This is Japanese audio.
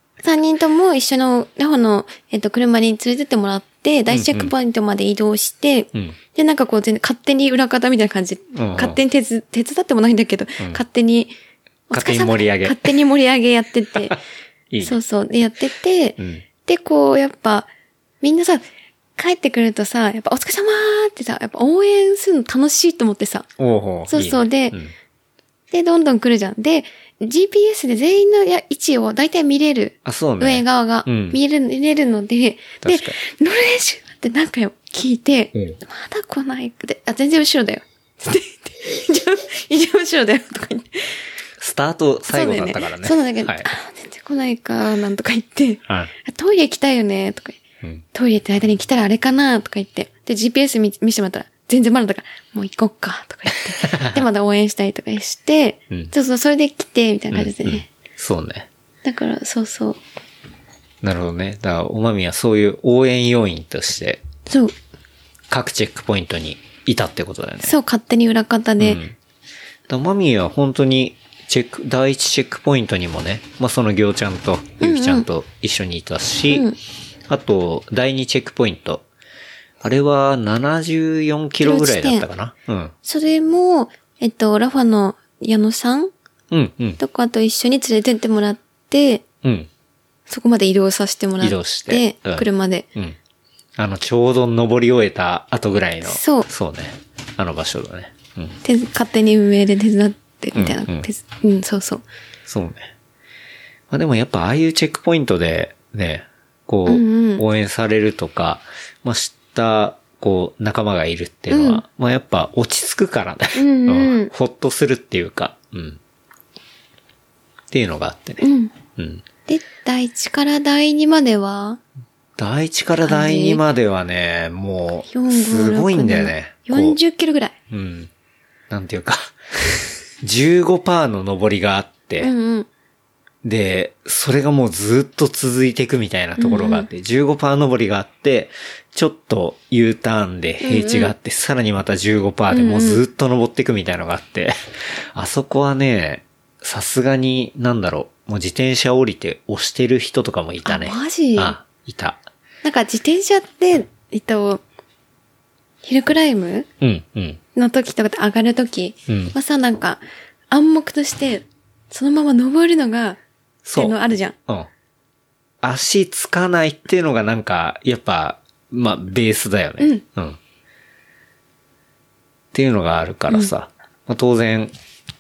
3人とも一緒の、ラファの、えっと、車に連れてってもらっって、第一チェックポイントまで移動して、うん。で、なんかこう全然勝手に裏方みたいな感じで、うん勝手に手つ手伝ってもないんだけど、ん勝手に、お疲勝手れに様盛り上げ勝手に盛り上げやってて、 いいね。そうそう、でやってて、うん。で、こう、やっぱ、みんなさ、帰ってくるとさ、やっぱお疲れ様ーってさ、やっぱ応援するの楽しいと思ってさ、おうほそうそういいねでんで、どんどん来るじゃん。で、GPS で全員のや位置を大体見れる。あ、そうね。上側がうん見れる,、見れるので、で確か、乗る練習ってなんかよ、聞いて、うんまだ来ないで、あ、全然後ろだよ。って言って以上、以上後ろだよ、とか言って。スタート最後だったからね。そうなんだけど、はいあ。、全然来ないか、なんとか言って、はいあトイレ行きたいよね、とか言って。うん。トイレって間に来たらあれかなとか言って。で、GPS 見見せてもらったら、全然まだだから、もう行こっかとか 言って。で、まだ応援したりとかして、うんそうそう、それで来て、みたいな感じでね。うんうんそうね。だから、そうそう。なるほどね。だから、おまみはそういう応援要員として、そう、各チェックポイントにいたってことだよね。そう、勝手に裏方うで。ん。だからマミーは本当に、チェック、第一チェックポイントにもね、まあ、その行ちゃんと、ゆきちゃんと一緒にいたし、うんあと、第二チェックポイント。あれは74キロぐらいだったかな。うん。それも、えっと、ラファの矢野さんうん、うん、とかと一緒に連れてってもらって、うん、そこまで移動させてもらって、移動してうん車で。うん。あの、ちょうど登り終えた後ぐらいの。そうそうね。あの場所だね。うん。手勝手に運営で手伝って、みたいな。うんうん手伝うん、そうそう。そうね。まあでもやっぱああいうチェックポイントでね、こう、うんうん応援されるとか、まあ知った、こう、仲間がいるっていうのは、うんまあやっぱ落ち着くからね。 うんうんほっとするっていうか、うん。っていうのがあってうね。ん。うん。で、第1から第2までは、第1から第2まではね、もう、すごいんだよね。こう40キロぐらい。うん。なんていうか、15%の上りがあって、うんうん。で、それがもうずっと続いていくみたいなところがあって、15%上りがあって、ちょっと U ターンで平地があって、さらにまた15%でもうずっと登っていくみたいなのがあって、あそこはね、さすがに、なんだろう、もう自転車降りて押してる人とかもいたね。あマジあ、いた。なんか自転車って、えっと、ヒルクライムうん、うん、の時とかって上がる時うん。はさ、なんか暗黙として、そのまま登るのが、ってそういうのあるじゃん。うん。足つかないっていうのがなんか、やっぱ、まあ、ベースだよね。うん。っていうのがあるからさ、まあ、当然、